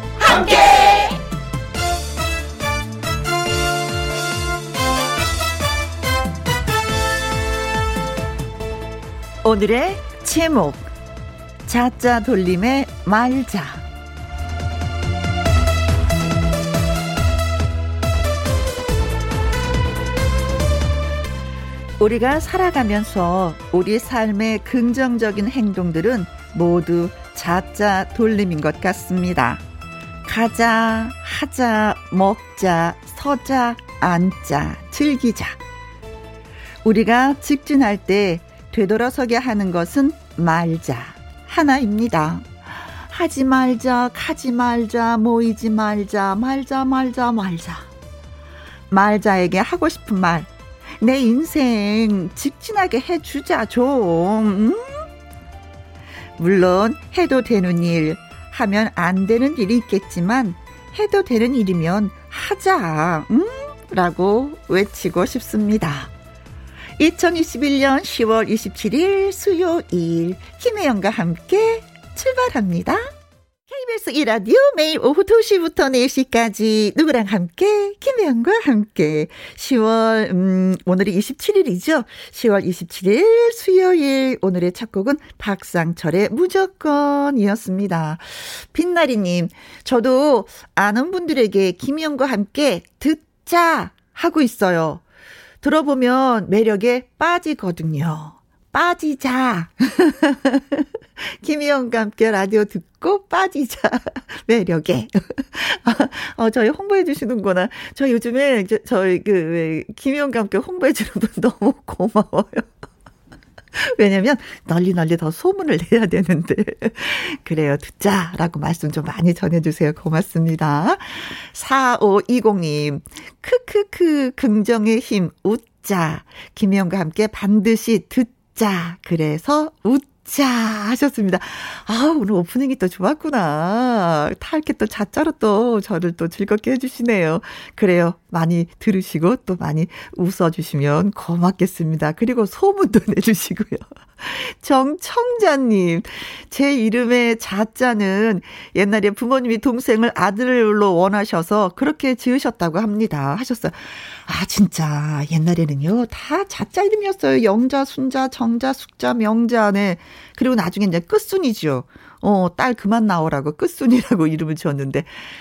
함께. 오늘의 제목 자자 돌림의 말자. 우리가 살아가면서 우리 삶의 긍정적인 행동들은 모두 자자 돌림인 것 같습니다. 가자, 하자, 먹자, 서자, 앉자, 즐기자. 우리가 직진할 때 되돌아서게 하는 것은 말자 하나입니다. 하지 말자, 가지 말자, 모이지 말자, 말자, 말자, 말자. 말자에게 하고 싶은 말. 내 인생 직진하게 해주자, 좀. 음? 물론 해도 되는 일, 하면 안 되는 일이 있겠지만 해도 되는 일이면 하자. 음? 라고 외치고 싶습니다. 2021년 10월 27일 수요일 김혜영과 함께 출발합니다. KBS 1라디오 매일 오후 2시부터 4시까지 누구랑 함께 김혜영과 함께 10월 음 오늘이 27일이죠. 10월 27일 수요일 오늘의 첫 곡은 박상철의 무조건이었습니다. 빛나리 님, 저도 아는 분들에게 김혜영과 함께 듣자 하고 있어요. 들어보면 매력에 빠지거든요. 빠지자. 김희영과 함께 라디오 듣고 빠지자. 매력에. 어, 저희 홍보해 주시는구나. 저 요즘에 저, 저희 그, 왜, 김희영과 함께 홍보해 주는 분 너무 고마워요. 왜냐면 널리 널리 더 소문을 내야 되는데 그래요 듣자라고 말씀 좀 많이 전해주세요 고맙습니다 4520님 크크크 긍정의 힘 웃자 김혜영과 함께 반드시 듣자 그래서 웃자 자, 하셨습니다. 아, 오늘 오프닝이 또 좋았구나. 타이렇게 또 자짜로 또 저를 또 즐겁게 해주시네요. 그래요. 많이 들으시고 또 많이 웃어주시면 고맙겠습니다. 그리고 소문도 내주시고요. 정청자님, 제 이름의 자자는 옛날에 부모님이 동생을 아들로 원하셔서 그렇게 지으셨다고 합니다. 하셨어요. 아, 진짜. 옛날에는요. 다 자자 이름이었어요. 영자, 순자, 정자, 숙자, 명자. 네. 그리고 나중에 이제 끝순이죠. 어, 딸 그만 나오라고 끝순이라고 이름을 지었는데,